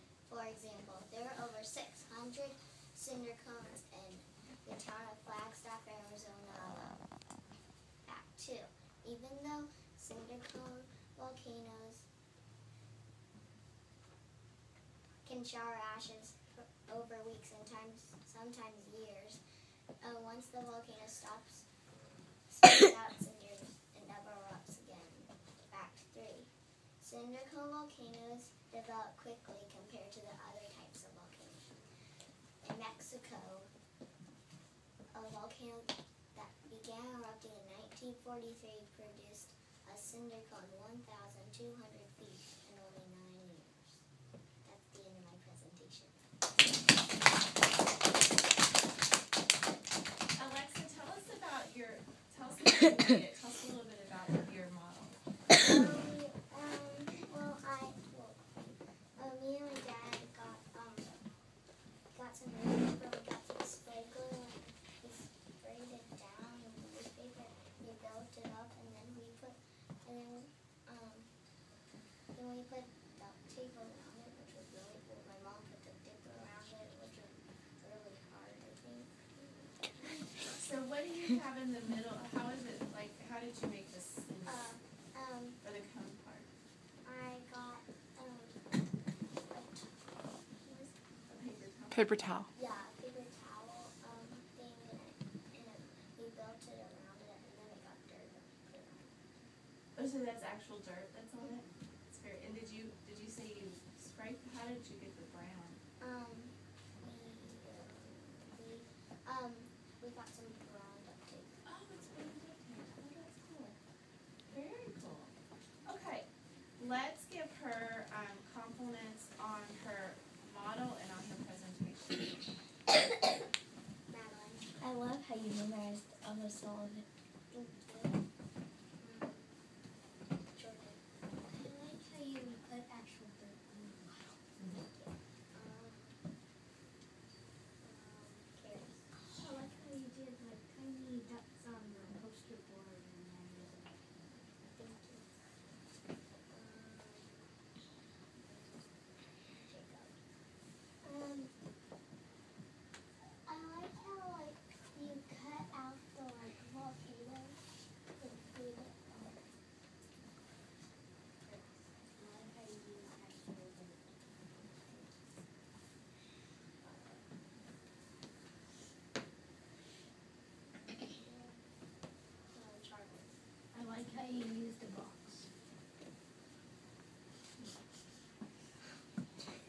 For example, there are over 600 cinder cones in the town of Flagstaff, Arizona. Fact 2. Even though cinder cone volcanoes can shower ashes for over weeks and times, sometimes years, uh, once the volcano stops Cinder volcanoes develop quickly compared to the other types of volcanoes. In Mexico, a volcano that began erupting in 1943 produced a cinder cone 1,200 feet in only nine years. That's the end of my presentation. Alexa, tell us about your, tell us about your, tell us a little bit about your model. um, um, well, I, well, uh, me and my dad got, um, got some newspaper, we got some spray glue, and we sprayed it down in the newspaper, we built it up, and then we put, and then, um, then we put duct tape around it, which was really cool. My mom put the dip around it, which was really hard, I think. So what do you have in the middle? How is it, like, how did you make this, in- Uh, um, for the cone part? I got, um, a t- was A paper towel? Paper towel. Yeah, paper towel um and, it, and it, built it around it and then it got dirt put on it. Oh, so that's actual dirt that's on it? It's and did you, did you say you sprayed, how did you get the brown? Um, we, um, we, um, we got some brown duct tape. Oh, it's brown duct tape. Oh, that's cool. Very cool. Okay, let's give her, um, compliments on her model and on her presentation. Madeline. I love how you memorized almost all of it. Thank you. Mm. Jordan. I like how you put actual dirt on the model. Um, um, Karis. I like how you did like tiny ducks on the poster board and then Thank you. Um, Jacob. Um, I like how like you cut out the like volcano and made it. Um, I like how you use actual dirt. uh, Charlie. I like how you used a box.